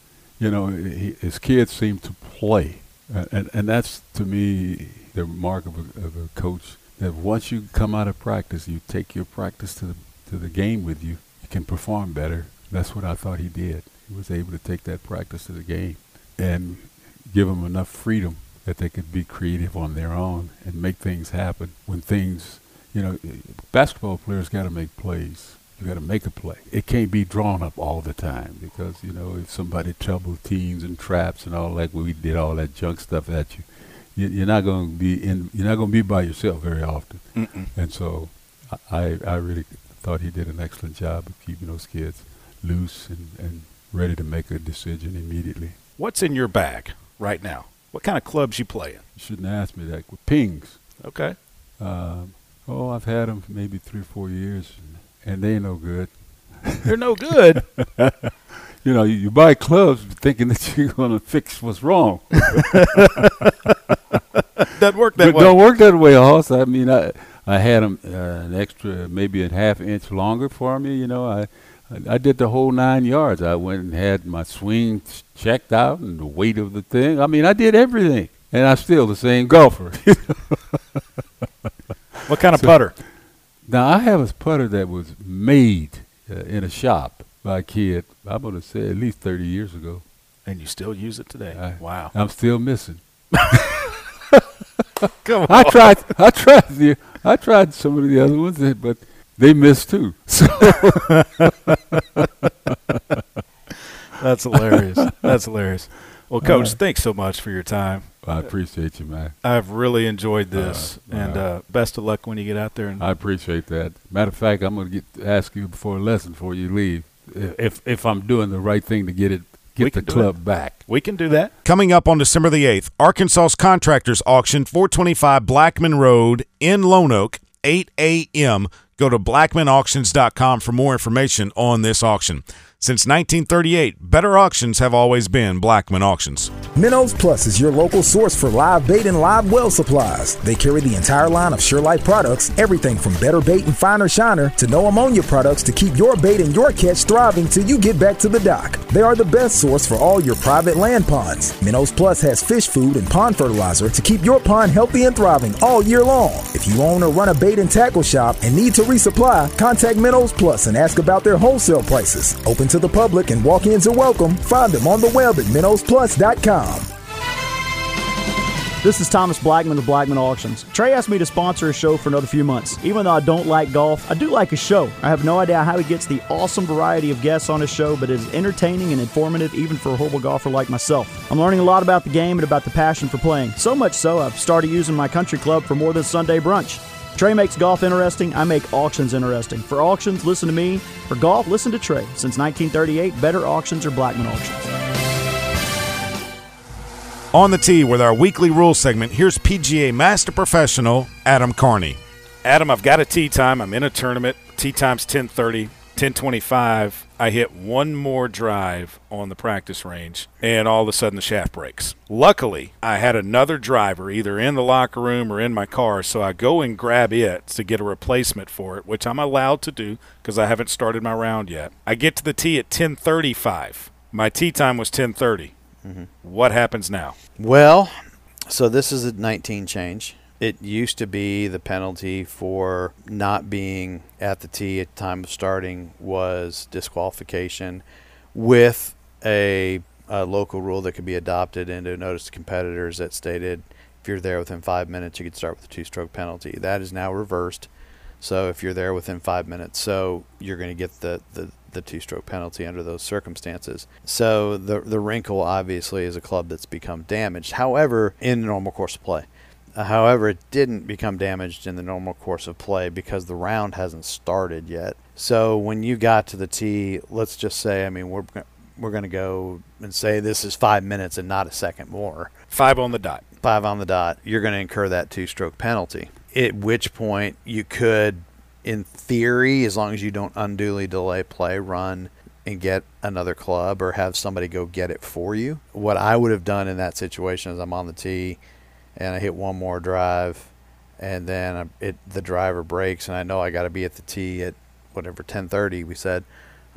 you know, he, his kids seem to play, uh, and and that's to me the mark of a, of a coach. That once you come out of practice, you take your practice to the to the game with you. Can perform better. That's what I thought he did. He was able to take that practice to the game and give them enough freedom that they could be creative on their own and make things happen when things, you know, basketball players got to make plays. You got to make a play. It can't be drawn up all the time because you know if somebody trouble teams and traps and all that, we did all that junk stuff at you. you are not going to be in. You're not going to be by yourself very often. Mm-mm. And so, I I really thought he did an excellent job of keeping those kids loose and, and ready to make a decision immediately. What's in your bag right now? What kind of clubs you play in? You shouldn't ask me that. With pings. Okay. Um, oh, I've had them for maybe three or four years, and they ain't no good. They're no good. you know, you, you, buy clubs thinking that you're going to fix what's wrong. Doesn't work that it way. Don't work that way, Hoss. I mean, I I had them uh, an extra, maybe a half inch longer for me. You know, I I did the whole nine yards. I went and had my swing checked out and the weight of the thing. I mean, I did everything, and I'm still the same golfer. what kind of so, putter? Now I have a putter that was made uh, in a shop by a kid. I'm going to say at least 30 years ago. And you still use it today? I, wow. I'm still missing. Come on. I tried. I tried the. I tried some of the other ones, but they missed too. So That's hilarious. That's hilarious. Well, Coach, right. thanks so much for your time. I appreciate you, man. I've really enjoyed this, uh, and uh, best of luck when you get out there. I appreciate that. Matter of fact, I'm going to ask you before a lesson before you leave if if I'm doing the right thing to get it get the club back. We can do that. Coming up on December the 8th, Arkansas's Contractors Auction, 425 Blackman Road in Lone Oak, 8 a.m. Go to blackmanauctions.com for more information on this auction. Since 1938, better auctions have always been Blackman Auctions. Minnows Plus is your local source for live bait and live well supplies. They carry the entire line of SureLife products, everything from better bait and finer shiner to no ammonia products to keep your bait and your catch thriving till you get back to the dock. They are the best source for all your private land ponds. Minnows Plus has fish food and pond fertilizer to keep your pond healthy and thriving all year long. If you own or run a bait and tackle shop and need to resupply, contact Minnows Plus and ask about their wholesale prices. Open to the public and walk-ins are welcome. Find them on the web at minnowsplus.com. This is Thomas Blackman of Blackman Auctions. Trey asked me to sponsor a show for another few months. Even though I don't like golf, I do like a show. I have no idea how he gets the awesome variety of guests on his show, but it is entertaining and informative even for a horrible golfer like myself. I'm learning a lot about the game and about the passion for playing. So much so, I've started using my country club for more than Sunday brunch. Trey makes golf interesting. I make auctions interesting. For auctions, listen to me. For golf, listen to Trey. Since 1938, better auctions are Blackman Auctions. On the tee with our weekly rules segment, here's PGA Master Professional Adam Carney. Adam, I've got a tee time. I'm in a tournament. Tee time's 10:30. 1025, I hit one more drive on the practice range, and all of a sudden the shaft breaks. Luckily, I had another driver either in the locker room or in my car, so I go and grab it to get a replacement for it, which I'm allowed to do because I haven't started my round yet. I get to the tee at 1035. My tee time was 1030. Mm-hmm. What happens now? Well, so this is a 19 change it used to be the penalty for not being at the tee at the time of starting was disqualification with a, a, local rule that could be adopted into notice to competitors that stated if you're there within five minutes you could start with a two stroke penalty that is now reversed so if you're there within five minutes so you're going to get the, the, the two stroke penalty under those circumstances so the, the wrinkle obviously is a club that's become damaged however in the normal course of play uh, However, it didn't become damaged in the normal course of play because the round hasn't started yet. So when you got to the tee, let's just say, I mean, we're we're going to go and say this is five minutes and not a second more. Five on the dot. Five on the dot. You're going to incur that two-stroke penalty. At which point you could, in theory, as long as you don't unduly delay play, run and get another club or have somebody go get it for you. What I would have done in that situation is I'm on the tee and I hit one more drive, and then it the driver breaks, and I know I got to be at the tee at whatever 10:30. We said,